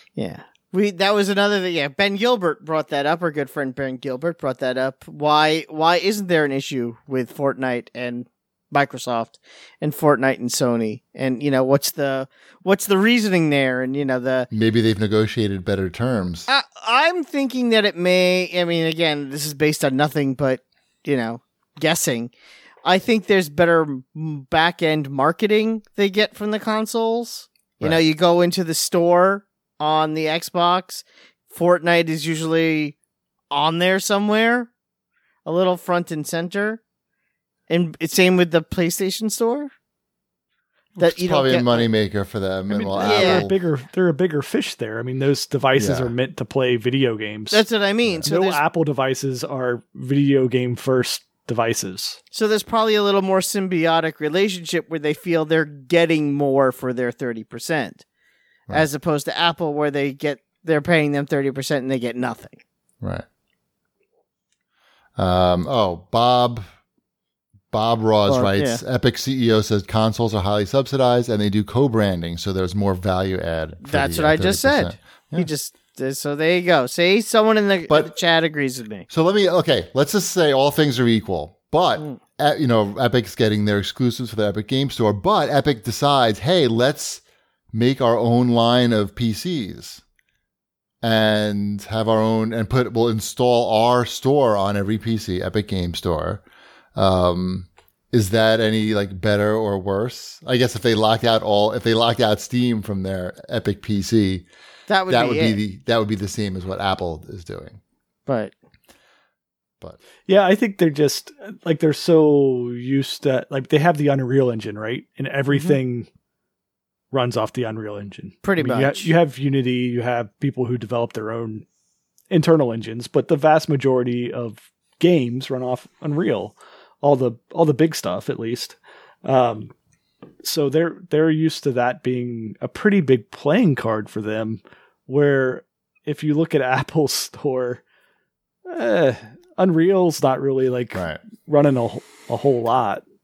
Yeah. We that was another thing. Yeah, Ben Gilbert brought that up. Our good friend Ben Gilbert brought that up. Why why isn't there an issue with Fortnite and Microsoft and Fortnite and Sony? And you know, what's the what's the reasoning there? And you know, the maybe they've negotiated better terms I, I'm thinking that it may. I mean, again, this is based on nothing but you know guessing. I think there's better back end marketing they get from the consoles. You know, Right. you go into the store on the Xbox. Fortnite is usually on there somewhere, a little front and center, and it's same with the PlayStation Store. That It's you probably don't a get. moneymaker for them. I and mean, well, yeah. they're a Apple, bigger they're a bigger fish there. I mean, those devices Yeah. are meant to play video games. That's what I mean. So no there's Apple devices are video game first devices. so there's probably a little more symbiotic relationship where they feel they're getting more for their thirty percent, Right. as opposed to Apple where they get they're paying them thirty percent and they get nothing. Right. Um, oh, Bob. Bob Ross Bob, writes, Epic CEO says consoles are highly subsidized and they do co-branding, so there's more value add. for That's the, what uh, I just 30%. said. You just so there you go. See, someone in the, But- the chat agrees with me. So let me okay. Let's just say all things are equal, but Mm. uh, you know, Epic's getting their exclusives for the Epic Game Store. But Epic decides, hey, let's make our own line of PCs and have our own and put we'll install our store on every PC, Epic Game Store. Um, is that any like better or worse? I guess if they locked out all if they locked out Steam from their Epic PC, That would that be would it. be the that would be the same as what Apple is doing. but But Yeah, I think they're just like they're so used to like they have the Unreal Engine, right? And Mm-hmm. everything runs off the Unreal Engine. Pretty I mean, you ha- much. You, have Unity, you have people who develop their own internal engines, but the vast majority of games run off Unreal. All the all the big stuff, at least. Um, so they're they're used to that being a pretty big playing card for them. Where if you look at Apple's store, eh, Unreal's not really like right. running a, wh- a whole lot.